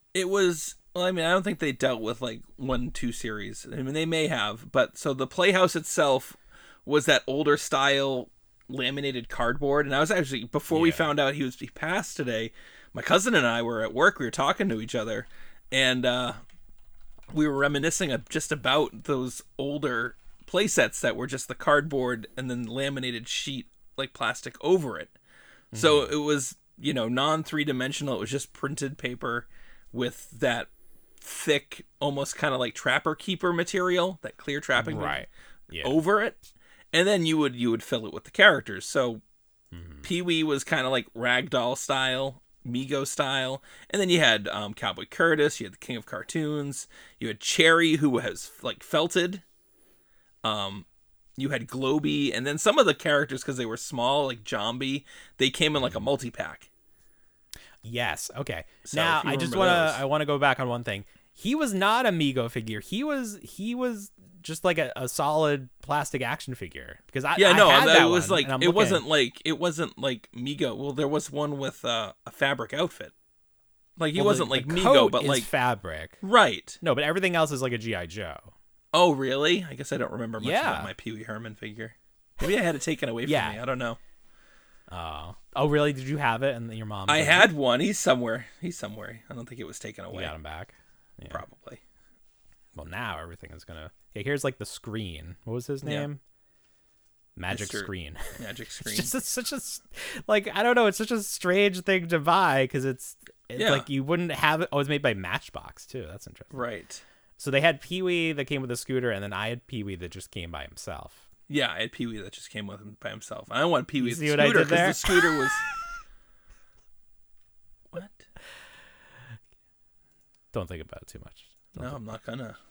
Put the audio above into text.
it was well, I mean, I don't think they dealt with like one, two series. I mean, they may have, but so the Playhouse itself was that older style laminated cardboard. And I was actually before we found out he was he passed today. My cousin and I were at work. We were talking to each other, and uh, we were reminiscing of just about those older play sets that were just the cardboard and then laminated sheet like plastic over it. So it was, you know, non three dimensional. It was just printed paper with that thick, almost kind of like trapper keeper material, that clear trapping ma- Right. Yeah. over it. And then you would you would fill it with the characters. So Mm-hmm. Pee Wee was kind of like ragdoll style, Mego style, and then you had um, Cowboy Curtis, you had the King of Cartoons, you had Cherry who was like felted, um, you had Globy, and then some of the characters because they were small, like Zombie, they came in like Mm-hmm. a multi pack. yes okay So, now if you i just want remember to those. i want to go back on one thing he was not a Mego figure he was he was just like a, a solid plastic action figure because i Yeah, I no, had that that it was one, like and it I'm looking- wasn't like it wasn't like Mego. Well, there was one with uh, a fabric outfit. Like he well, the- wasn't the like coat Mego, but is like fabric right. no but everything else is like a gi joe Oh, really? I guess I don't remember much Yeah. about my Pee Wee Herman figure. Maybe I had it taken away from Yeah. me. I don't know. oh oh really did you have it and your mom I took it? had one. He's somewhere. He's somewhere. I don't think it was taken you away. got him back yeah. Probably. well now everything is gonna yeah here's like the screen what was his Yeah. name magic Mr. screen Magic screen. it's just a, such a s- like i don't know it's such a strange thing to buy because it's it's Yeah. like you wouldn't have it oh it's made by matchbox too that's interesting Right. so they had pee-wee that came with a scooter and then i had pee-wee that just came by himself Yeah, I had Pee Wee that just came with him by himself. I don't want Pee Wee the see what I scooter did because there? the scooter was. what? don't think about it too much don't, No, think, I'm not gonna.